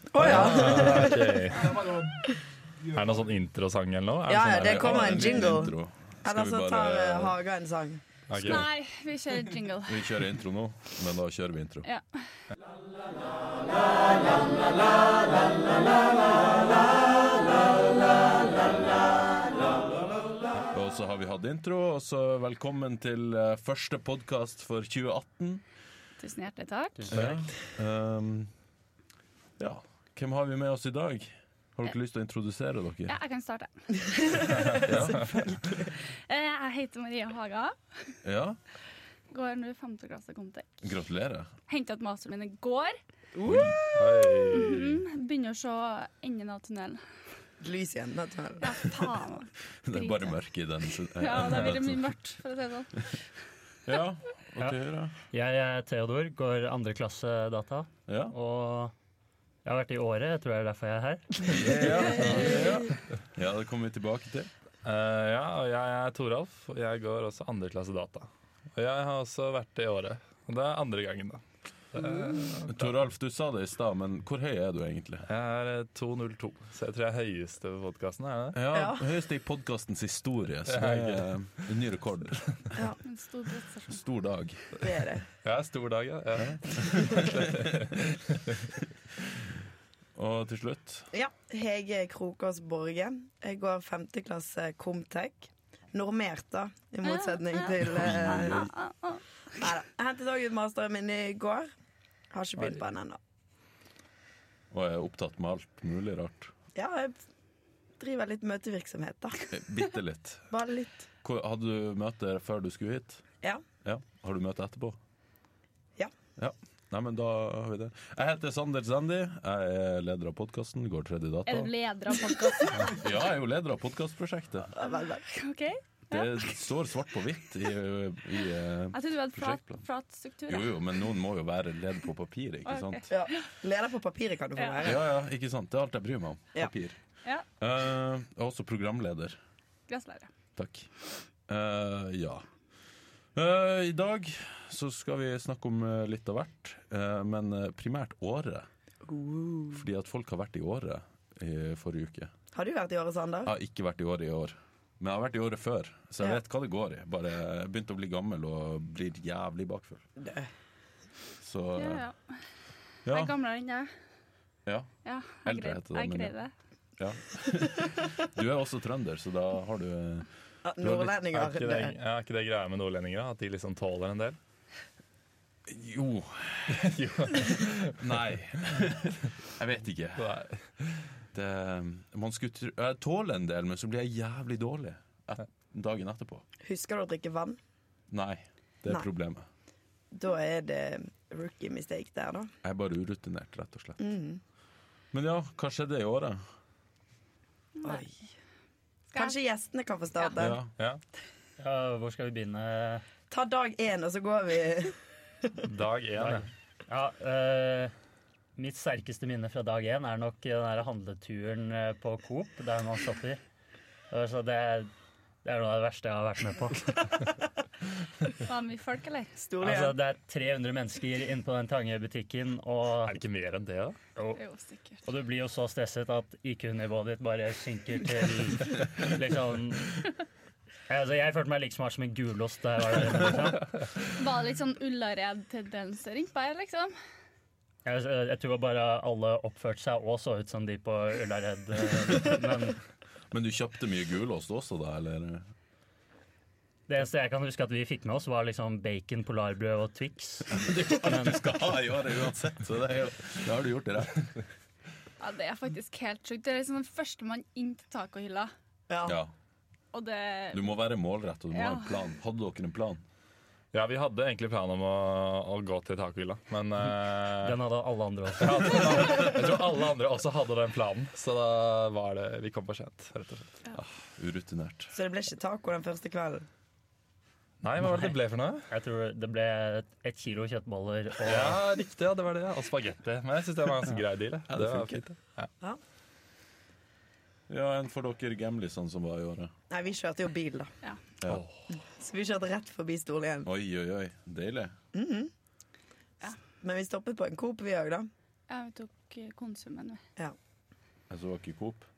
Å ja. Ah, ok. Er Det er bare å det noen sånn introsang eller noe? Er Ja, sånn ja, det der- kommer en liten jingle. intro. Skal Eller vi bare- så tar eh, Haga en sang. Ok. Nei, vi kjører jingle. Vi kjører intro nå, men da kjører vi intro. Ja. Og så har vi hatt intro, og så velkommen til eh, første podkast for 2018. Tusen hjertelig takk. Ja. Um, ja. Hvem har vi med oss i dag? Har dere lyst til å introdusere dere? Ja, jeg kan starte. Eh, Jeg heter Maria Haga. Ja? Går nå i femte klasse Comtec. Gratulerer. Henta ut masteren min i går. Oi. Mm, Begynner å se enden av tunnelen. Lys igjen. da tar jeg. Ja, faen. Det er bare mørke i den. Ja, da blir det mye mørkt, for å si det sånn. Ja, ok da. Jeg er Theodor, går andre klasse data, Ja. og jeg har vært i året, jeg tror det er derfor jeg er her. ja, det kommer vi tilbake til. Eh, ja, og jeg er Toralf, og jeg går også andre klasse data. Og jeg har også vært det i året. Og det er andre gangen, da. Eh, Toralf, du sa det i stad, men hvor høy er du egentlig? Jeg er eh, 202, så jeg tror jeg er høyeste på podkasten. Er det? Ja, Ja. Høyest i podkastens historie, så det er eh, en ny rekord. En stor brannstasjon. Stor dag. Det er det. Jeg er stor dag, ja. ja. Og til slutt Ja. Hege Krokås Borge. Jeg går femte klasse Comtec. Normert, da, i motsetning til eh, Nei da. Jeg hentet også ut masteren min i går. Har ikke begynt på den ennå. var jeg opptatt med alt mulig rart. Ja, jeg driver litt møtevirksomhet, da. Eh, Bitte litt. Bare litt. Hvor, hadde du møte før du skulle hit? Ja. Ja. Har du møte etterpå? Ja. ja. Nei, men da har vi det. Jeg heter Sander Sandy. Jeg er leder av podkasten Går tredje data. Er du leder av podkasten? Ja, jeg er jo leder av podkastprosjektet. Vel, vel. OK? Det står svart på hvitt i, i eh, Jeg trodde vi hadde flat, Prosjektplan. flat struktur. Jo jeg. jo, men noen må jo være leder på papir, ikke sant? Ja. Leder på papiret kan du få Ja. være. Ja, ja, ikke sant. Det er alt jeg bryr meg om. Ja. Papir. Ja, Eh, Jeg er også programleder. Gratulerer. Takk. Eh, ja. Eh, I dag så skal vi snakke om eh, litt av hvert, eh, men eh, primært Åre. Fordi at folk har vært i Åre i forrige uke. Har du vært i året, Sander? Jeg har ikke vært i Åre i år, men jeg har vært i Åre før, så jeg Ja. vet hva det går i. Bare jeg begynte å bli gammel og blir jævlig bakfull. Dø. Så Ja, eh, ja. Jeg er ja. gamlere enn deg. ja. Ja, jeg Eldre heter det, greier jeg men ja. greier det. ja. Du er også trønder, så da har du eh, Ja, litt- Nordlendinger. eh, Er ikke det, ja, er ikke det greia med nordlendinger, da? at de liksom tåler en del? Jo. Nei. Jeg vet ikke. Nei. Det, man skulle tro, jeg tåler en del, men så blir jeg jævlig dårlig et, dagen etterpå. det. Husker du å drikke vann? Nei, det er Nei. problemet. Da er det rookie mistake der, da. Jeg er bare urutinert, rett og slett. Men ja, hva skjedde i året? Oi. Skal jeg- Kanskje gjestene kan få starte. Ja. Ja. Ja, hvor skal vi begynne? Ta dag én, og så går vi. Dag én. ja. Ja, eh, mitt sterkeste minne fra dag én er nok den der handleturen eh, på Coop, der man stopper. Eh, Så det er, det er noe av det verste jeg har vært med på. Var det mye folk, eller? Storlig. Altså, det er 300 mennesker inne på den Tange-butikken, Er og, det ikke mer enn det, da? Jo, sikkert. og du blir jo så stresset at IQ-nivået ditt bare synker til liksom Ja, altså, Jeg følte meg like smart som en gulost da jeg var der. Liksom. Var det litt sånn Ullared-tendenser innpå her, liksom? Jeg, jeg tror bare alle oppførte seg og så ut som de på Ullared. eh, Men Men du kjøpte mye gulost også, da? Eller? Det eneste jeg kan huske at vi fikk med oss, var liksom bacon, polarbrød og Twix. Men, Skal ha i året uansett, så det, er jo, det har du gjort i rett. Ja, det er faktisk helt sjukt. Det er liksom den førstemann inn til tacohylla, Ja. Ja. og det Du må være målrett, og du må ha Ja. en plan. Hadde dere en plan? Ja, vi hadde egentlig planen om å, å gå til tacohylla, men eh, den hadde alle andre også. jeg tror alle andre også hadde den planen, så da var det Vi kom for sent, rett og slett. Urutinert. Så det ble ikke taco den første kvelden. Nei, hva var det det ble for noe? Jeg tror det ble ett kilo kjøttboller og Ja, riktig, ja, det var det. ja. Og spagetti. Men jeg syns det var en ganske grei deal. jeg. Ja, det det var funker. fint. Ja, en for dere gamlisene som var i året. Nei, vi kjørte jo bil, da. Ja. Så vi kjørte rett forbi Storlien. Oi, oi, oi. Deilig. Men vi stoppet på en Coop, vi òg, da. Ja, vi tok eh, konsumen. vi. Jeg så ikke Coop.